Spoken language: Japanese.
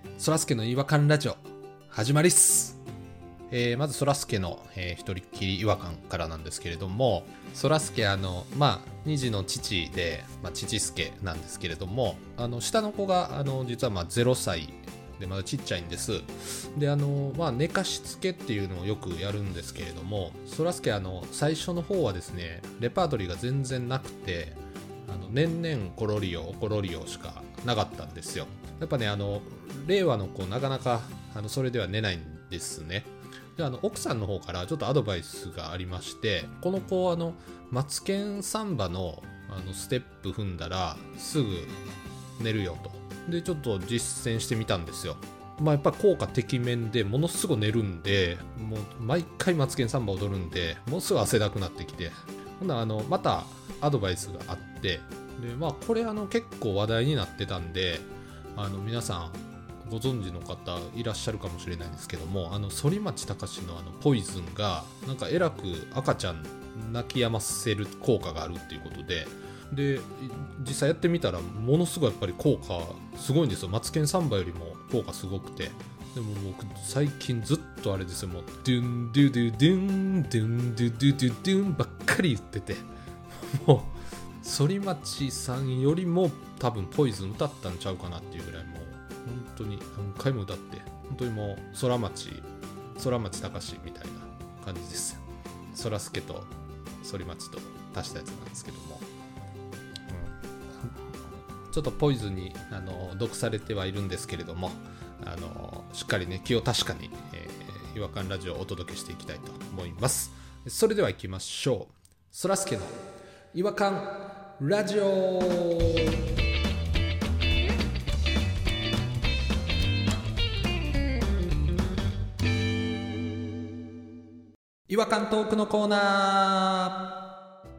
そらすけの違和感ラジオ、始まりっす。えーまずそらすけの、えー一人っきり違和感からなんですけれども、そらすけ、あの、まあ、二児の父で、まあ、父すけなんですけれども、あの、下の子が、あの、実はまあ、0歳で、まだちっちゃいんです。で、あの、まあ、寝かしつけっていうのをよくやるんですけれども、そらすけ、あの、最初の方はですね、レパートリーが全然なくて、あの年々コロリオ、コロリオしかなかったんですよ。やっぱね、あの、令和の子、なかなか、あの、それでは寝ないんですね。で、あの、奥さんの方からちょっとアドバイスがありまして、この子、あの、マツケンサンバの、あの、ステップ踏んだら、すぐ寝るよと。で、ちょっと実践してみたんですよ。まあ、やっぱ効果てきめんでものすごい寝るんでもう毎回「マツケンサンバ」踊るんでものすごい汗だくなってきてほんならあのまたアドバイスがあってで、まあ、これあの結構話題になってたんであの皆さんご存知の方いらっしゃるかもしれないんですけどもあの反町隆史のあのポイズンがなんかえらく赤ちゃん泣き止ませる効果があるっていうことででい実際やってみたらものすごいやっぱり効果すごいんですよマツケンサンバよりも効果すごくてでも僕最近ずっとあれですよもうドゥンドゥドゥドゥンドゥンドゥドゥドゥドゥンばっかり言っててもう反町さんよりも多分ポイズン歌ったんちゃうかなっていうぐらいもう本当に何回も歌って本当にもう空町空町隆史みたいな感じですよ空助と反町と足したやつなんですけども、うんちょっとポイズンにあの毒されてはいるんですけれどもあのしっかりね気を確かに、えー違和感ラジオをお届けしていきたいと思いますそれでは行きましょうそらすけの違和感ラジオ違和感トークのコーナー